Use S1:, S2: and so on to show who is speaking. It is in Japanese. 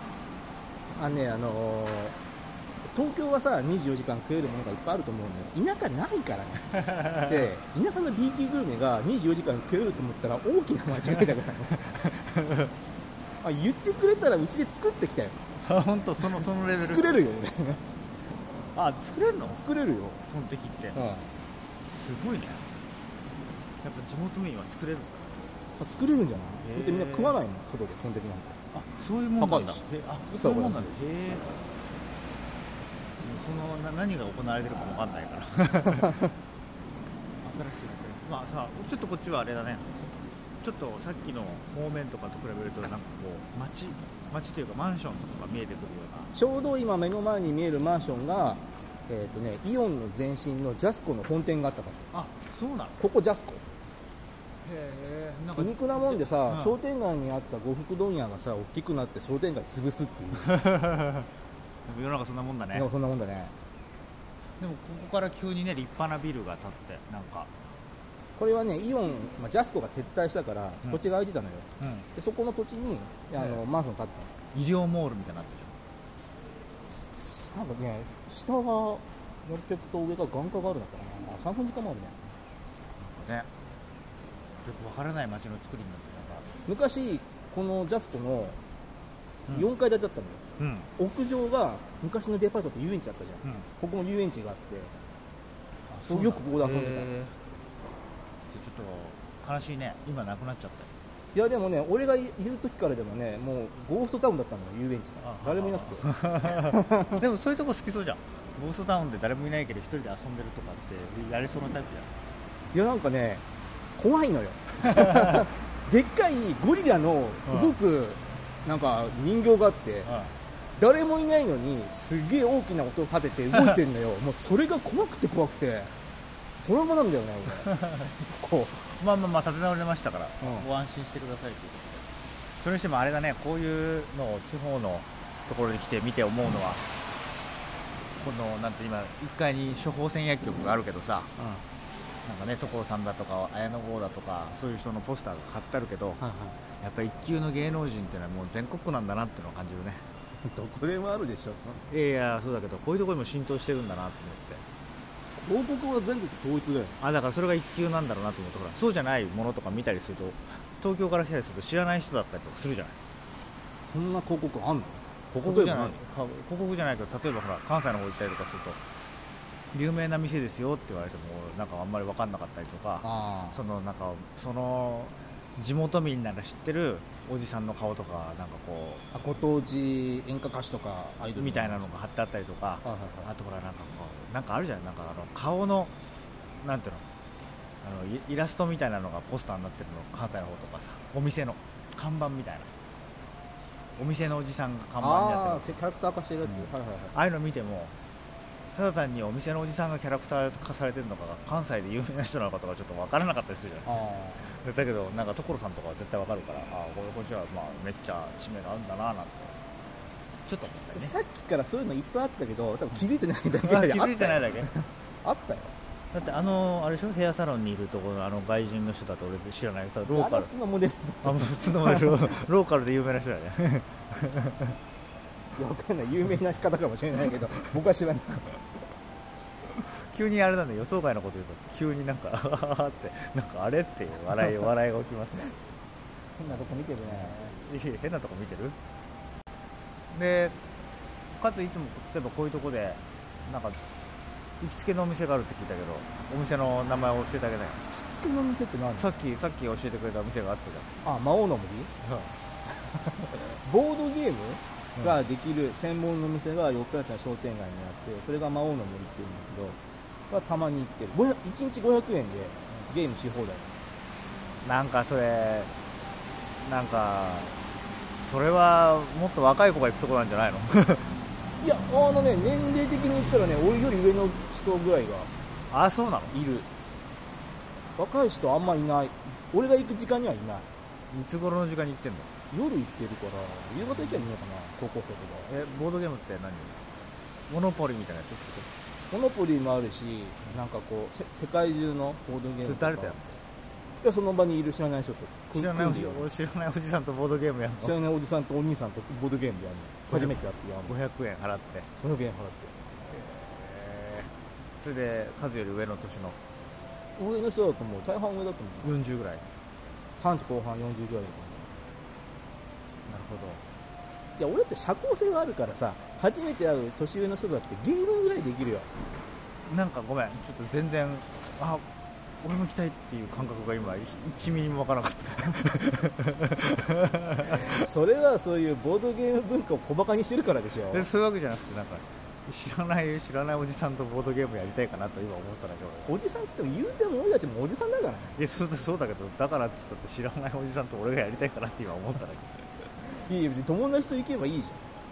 S1: あのねあのー東京はさ24時間食えるものがいっぱいあると思うのよ田舎ないからねで田舎の B 級グルメが24時間食えると思ったら大きな間違いだからねあ言ってくれたらうちで作ってきたよ
S2: 本当そのそのレベル
S1: 作れるよね
S2: あ作れんの
S1: 作れるよ、
S2: トンテキって
S1: うん、
S2: すごいねやっぱ地元民は作れるんだ
S1: あ作れるんじゃな
S2: へ
S1: い
S2: ー
S1: だってみんな食わないもん外でトンテキなんて
S2: あそういうもんなんだ
S1: 高いし
S2: へあ
S1: 作った
S2: そうい
S1: 方
S2: う
S1: が
S2: もん
S1: いい
S2: なんだへえそのな何が行われてるかもわかんないから 新しいなまあさちょっとこっちはあれだねちょっとさっきの方面とかと比べるとなんかこう街街というかマンションとかが見えてくるような
S1: ちょうど今目の前に見えるマンションがえっ、とねイオンの前身のジャスコの本店があった場所
S2: あそうなのへ
S1: ここジャスコ
S2: えなん
S1: 皮
S2: か
S1: 肉なもんでさ、
S2: うん
S1: 商 店街にあった呉服問屋がさ大きくなって商店街潰すっていう、
S2: 世の中そんなもんだね
S1: でもそんなもんだね
S2: でもここから急にね立派なビルが建ってなんか
S1: これはねイオン、まあ、ジャスコが撤退したから
S2: うん
S1: 土地が空いてたのよ、
S2: うん
S1: でそこの土地にあの、マンション建て
S2: 医療モールみたいになってる
S1: たのなんかね下が乗客と上が眼科があるんだったかな、あ、3分時間もあるね
S2: じゃんなんかねよくわからない街の作りになってなんか
S1: 昔このジャスコの
S2: うん
S1: 4階建てだったのよ、
S2: うん
S1: 屋上が昔のデパートって遊園地あったじゃん、
S2: うん
S1: ここも遊園地があって
S2: そうなんだ
S1: よくここで遊んでた
S2: へーじゃあちょっと悲しいね今なくなっちゃったよ
S1: いやでもね俺がいる時からでもねもうゴーストタウンだったのよ遊園地が
S2: あ
S1: 誰もいなくて
S2: でもそういうとこ好きそうじゃんゴーストタウンで誰もいないけど一人で遊んでるとかってやれそうなタイプじゃん
S1: いやなんかね怖い のよでっかいゴリラの動くなんか人形があって誰もいないのにすげえ大きな音を立てて動い てんのよもうそれが怖くて怖くてトラウマなんだよね 俺こ
S2: まあまあまあ立て直れましたから、
S1: うん
S2: ご安心してくださいということでそれにしてもあれだねこういうのを地方のところに来て見て思うのは、このなんて今1階に処方箋薬局があるけどさ
S1: う、は
S2: なんかね所さんだとか綾野剛だとかそういう人のポスターが貼ってあるけど
S1: いはい
S2: やっぱり一級の芸能人っていうのはもう全国区なんだなっていうのを感じるね
S1: どこでもあるでしょ
S2: いやいやそうだけどこういうところにも浸透してるんだなと思って
S1: その広告は全国統一だよ
S2: あだからそれが一級なんだろうなと思ってほらそうじゃないものとか見たりすると東京から来たりすると知らない人だったりとかするじゃない
S1: そんな広告あんの
S2: 広告じゃ
S1: 例えば
S2: ない
S1: 何
S2: か広告じゃないけど例えばほら関西の方行ったりとかすると有名な店ですよって言われてもなんかあんまり分かんなかったりとか
S1: あ
S2: そのなんかその地元民なら知ってるおじさんの顔とかなんかこ
S1: あご当地演歌歌手とかアイド
S2: う
S1: ル
S2: みたいな
S1: の
S2: のが貼ってあったりとか
S1: はいはいは
S2: あ
S1: い
S2: とほらなんかこうなんかあるじゃないなんかあの顔のなんていうのあのイイラストみたいなのがポスターになってるの関西の方とかさお店の看板みたいなお店のおじさんが看板になってる
S1: あーキャラクター化してるやつ、
S2: うん
S1: はいはいはい
S2: ああいうの見てもただ単にお店のおじさんがキャラクター化されてるのかが関西で有名な人なのかとかちょっと分からなかったりするじゃ
S1: あ
S2: ないだけどなんか所さんとかは絶対分かるからああこの子はまあめっちゃ知名があるんだななんてちょっと思った
S1: ー
S2: りね
S1: さっきからそういうのいっぱいあったけど多分気づいてないだけ
S2: まあ
S1: で
S2: 気づいて ないだけ
S1: あったよ
S2: だってあのあれでしょヘアサロンにいるところのあの外人の人だって俺知らないただロ
S1: あ
S2: ーカ
S1: の
S2: ル
S1: 人のモデル
S2: あもう普通の モデルローカルで有名な人だね
S1: いやわかんない有名な方かもしれないけど僕は知らない
S2: 急にあれなんだ予想外のこと言うと急になんか あってなんかあれっていう笑い笑いが起きますね
S1: 変なとこ見てるね
S2: いや変なとこ見てるでかついつも例えばこういうとこでなんか行きつけのお店があるって聞いたけどお店の名前を教えてあげない
S1: 着付けの店って何
S2: さっきさっき教えてくれたお店があったじ
S1: あ魔王の森
S2: ゃん、
S1: ボードゲームができる専門の店が四日市の商店街にあってそれが魔王の森っていうんだけどはたまに行ってる500 1日500円でゲームし放題
S2: なんかそれなんかそれはもっと若い子が行くとこなんじゃないの
S1: いやあのね年齢的に言ったらね俺より上の人ぐらいが
S2: あそうなの
S1: いる若い人あんまいない俺が行く時間にはいない
S2: いつ頃の時間に行ってんの
S1: 夜行ってるから夕方行きゃいいのかな高校生とか
S2: えボードゲームって何モノポリみたいなやつ
S1: モノポリーもあるしなんかこうせ世界中のボードゲーム
S2: それ
S1: とか
S2: 誰とやる
S1: いやその場にいる知らない人と
S2: の知らないおじ
S1: 組んでやる
S2: 俺知らないおじさんとボードゲームやる
S1: 知
S2: の
S1: らないおじさんとお兄さんとボードゲームでやる
S2: こ
S1: の
S2: れ
S1: 初めてやってやる
S2: 500円払って
S1: の500円払って
S2: それで数より上の年の
S1: 上の人だともう大半上だと思う
S2: 40ぐらい
S1: 30後半40ぐらいだと思
S2: なるほど
S1: ういや俺って社交性があるからさ初めて会う 年上の人だってゲームぐらいできるよ
S2: なんかごめんちょっと全然あ俺も行きたいっていう感覚が今1ミリもわからなかった
S1: それはそういうボードゲーム文化を小バカにしてるからでしょ
S2: でそういうわけじゃなくてなんか知らない知らないおじさんとボードゲームやりたいかなと今思っただけ俺
S1: おじさんっつっても言うても俺たちもおじさんだからね
S2: いやそうだそうだけどだからっつったって知らないおじさんと俺がやりたいかなって今思っただけい
S1: いやいや別に友達と行けばいいじ